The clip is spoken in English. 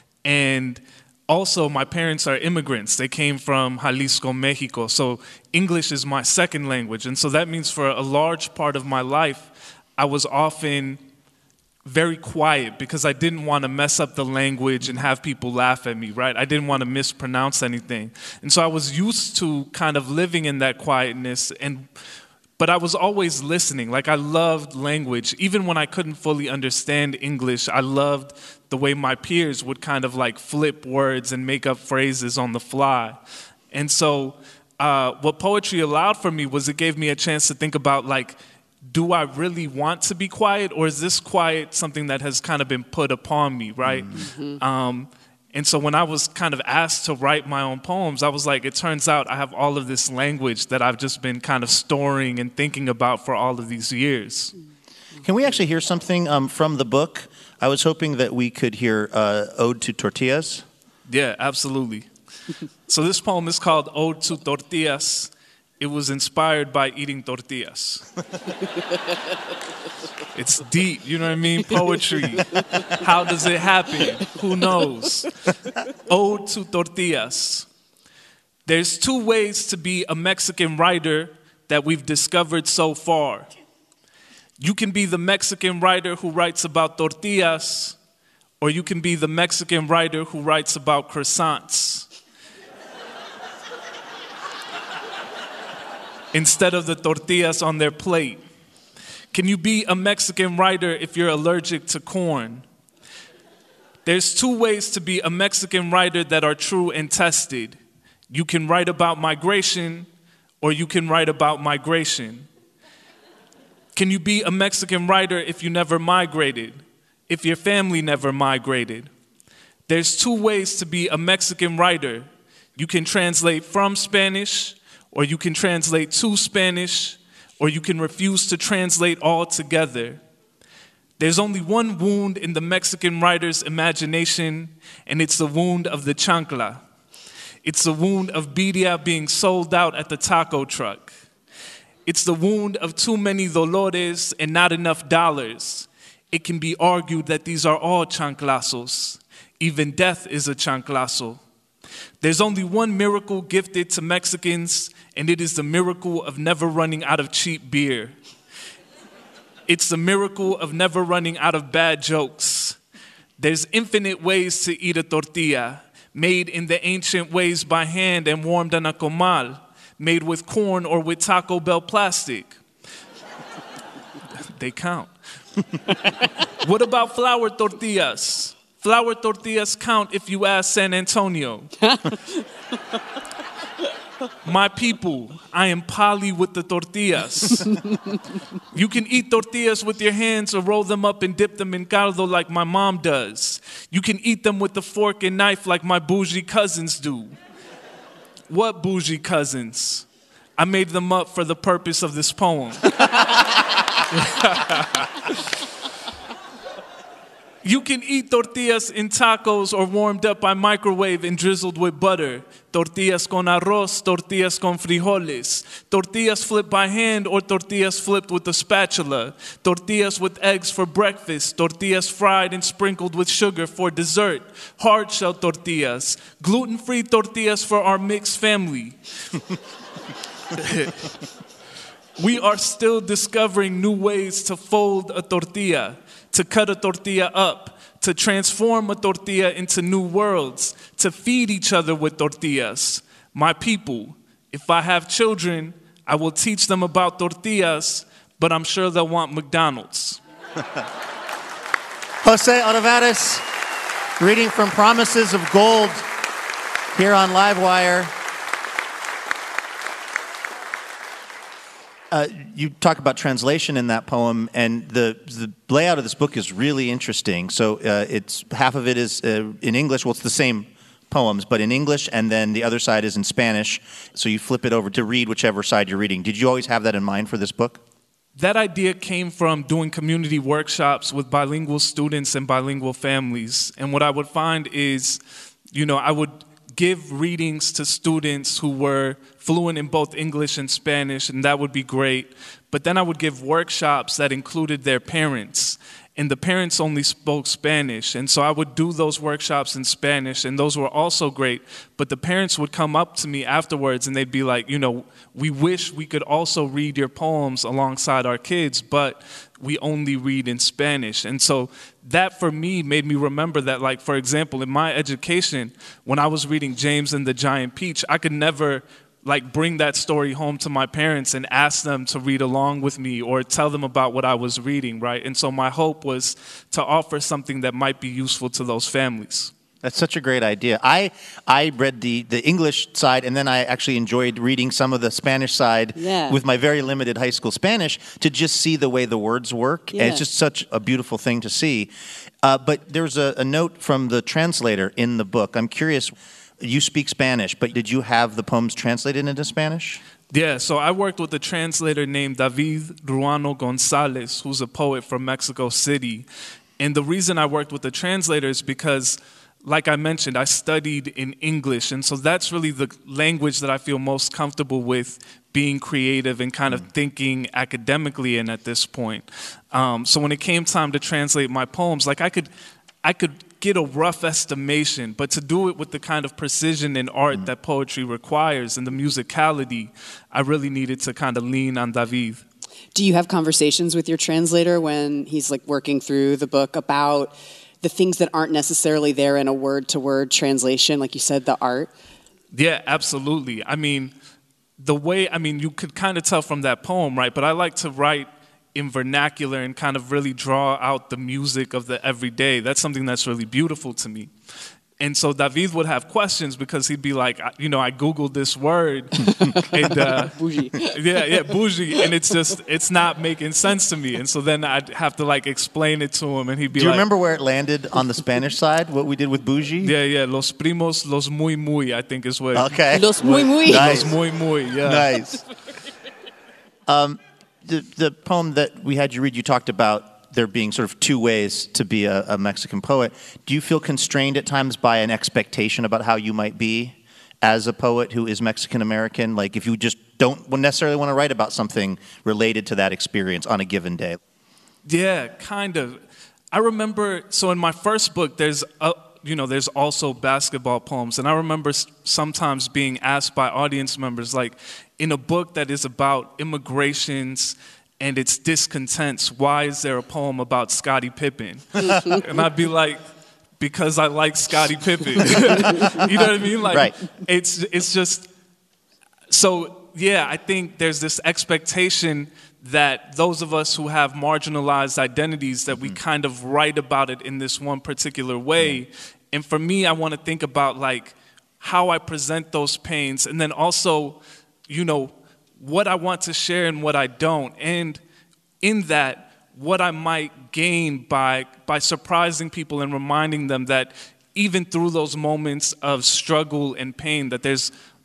And also, my parents are immigrants. They came from Jalisco, Mexico. So English is my second language. And so that means for a large part of my life, I was often very quiet because I didn't want to mess up the language and have people laugh at me, right? I didn't want to mispronounce anything. And so I was used to kind of living in that quietness and but I was always listening. Like I loved language. Even when I couldn't fully understand English, I loved the way my peers would kind of like flip words and make up phrases on the fly. And so uh, what poetry allowed for me was it gave me a chance to think about like do I really want to be quiet, or is this quiet something that has kind of been put upon me, right? Mm-hmm. Um, and so when I was kind of asked to write my own poems, I was like, it turns out I have all of this language that I've just been kind of storing and thinking about for all of these years. Can we actually hear something um, from the book? I was hoping that we could hear uh, Ode to Tortillas. Yeah, absolutely. so this poem is called Ode to Tortillas it was inspired by eating tortillas. it's deep, you know what I mean? Poetry. How does it happen? Who knows? Ode to tortillas. There's two ways to be a Mexican writer that we've discovered so far. You can be the Mexican writer who writes about tortillas, or you can be the Mexican writer who writes about croissants. Instead of the tortillas on their plate? Can you be a Mexican writer if you're allergic to corn? There's two ways to be a Mexican writer that are true and tested. You can write about migration or you can write about migration. Can you be a Mexican writer if you never migrated, if your family never migrated? There's two ways to be a Mexican writer. You can translate from Spanish or you can translate to Spanish, or you can refuse to translate altogether. There's only one wound in the Mexican writer's imagination, and it's the wound of the chancla. It's the wound of birria being sold out at the taco truck. It's the wound of too many dolores and not enough dollars. It can be argued that these are all chanclazos. Even death is a chanclazo. There's only one miracle gifted to Mexicans, and it is the miracle of never running out of cheap beer. It's the miracle of never running out of bad jokes. There's infinite ways to eat a tortilla, made in the ancient ways by hand and warmed on a comal, made with corn or with Taco Bell plastic. they count. what about flour tortillas? Flour tortillas count if you ask San Antonio. My people, I am poly with the tortillas. you can eat tortillas with your hands or roll them up and dip them in caldo like my mom does. You can eat them with a fork and knife like my bougie cousins do. What bougie cousins? I made them up for the purpose of this poem. You can eat tortillas in tacos or warmed up by microwave and drizzled with butter. Tortillas con arroz, tortillas con frijoles. Tortillas flipped by hand or tortillas flipped with a spatula. Tortillas with eggs for breakfast. Tortillas fried and sprinkled with sugar for dessert. Hard shell tortillas. Gluten free tortillas for our mixed family. we are still discovering new ways to fold a tortilla to cut a tortilla up, to transform a tortilla into new worlds, to feed each other with tortillas. My people, if I have children, I will teach them about tortillas, but I'm sure they'll want McDonald's. Jose Olivarez reading from Promises of Gold here on Livewire. Uh, you talk about translation in that poem, and the, the layout of this book is really interesting. So uh, it's half of it is uh, in English. Well, it's the same poems, but in English, and then the other side is in Spanish. So you flip it over to read whichever side you're reading. Did you always have that in mind for this book? That idea came from doing community workshops with bilingual students and bilingual families. And what I would find is, you know, I would give readings to students who were fluent in both English and Spanish, and that would be great. But then I would give workshops that included their parents and the parents only spoke Spanish. And so I would do those workshops in Spanish, and those were also great. But the parents would come up to me afterwards and they'd be like, you know, we wish we could also read your poems alongside our kids, but we only read in Spanish. And so that for me made me remember that, like, for example, in my education, when I was reading James and the Giant Peach, I could never like bring that story home to my parents and ask them to read along with me or tell them about what I was reading, right? And so my hope was to offer something that might be useful to those families. That's such a great idea. I I read the, the English side and then I actually enjoyed reading some of the Spanish side Yeah. with my very limited high school Spanish to just see the way the words work. And it's just such a beautiful thing to see. Uh, but there's a, a note from the translator in the book. I'm curious, you speak Spanish, but did you have the poems translated into Spanish? Yeah, so I worked with a translator named David Ruano Gonzalez, who's a poet from Mexico City. And the reason I worked with the translator is because, like I mentioned, I studied in English. And so that's really the language that I feel most comfortable with being creative and kind of thinking academically in at this point. Um, so when it came time to translate my poems, like I could, I could get a rough estimation, but to do it with the kind of precision and art mm. that poetry requires and the musicality, I really needed to kind of lean on David. Do you have conversations with your translator when he's like working through the book about the things that aren't necessarily there in a word to word translation, like you said, the art? Yeah, absolutely. I mean, the way, I mean, you could kind of tell from that poem, right? But I like to write in vernacular and kind of really draw out the music of the everyday. That's something that's really beautiful to me. And so David would have questions because he'd be like, you know, I Googled this word. and, uh, Bougie. yeah, yeah, bougie. And it's just, it's not making sense to me. And so then I'd have to like explain it to him and he'd be Do you like, remember where it landed on the Spanish side, what we did with Bougie? Yeah, yeah, los primos, los muy muy, I think is what. Okay. Los muy muy. Nice. Los muy muy, yeah. nice. Um, the, the poem that we had you read, you talked about there being sort of two ways to be a, a Mexican poet. Do you feel constrained at times by an expectation about how you might be as a poet who is Mexican American? Like if you just don't necessarily want to write about something related to that experience on a given day? Yeah, kind of. I remember, so in my first book, there's a, you know, there's also basketball poems, and I remember sometimes being asked by audience members, like, in a book that is about immigrations and its discontents, why is there a poem about Scottie Pippen? and I'd be like, because I like Scottie Pippen. you know what I mean? Like, Right. it's it's just so yeah, I think there's this expectation that those of us who have marginalized identities that we mm-hmm. kind of write about it in this one particular way. And for me, I want to think about like how I present those pains and then also, you know, what I want to share and what I don't. And in that, what I might gain by by surprising people and reminding them that even through those moments of struggle and pain, that there's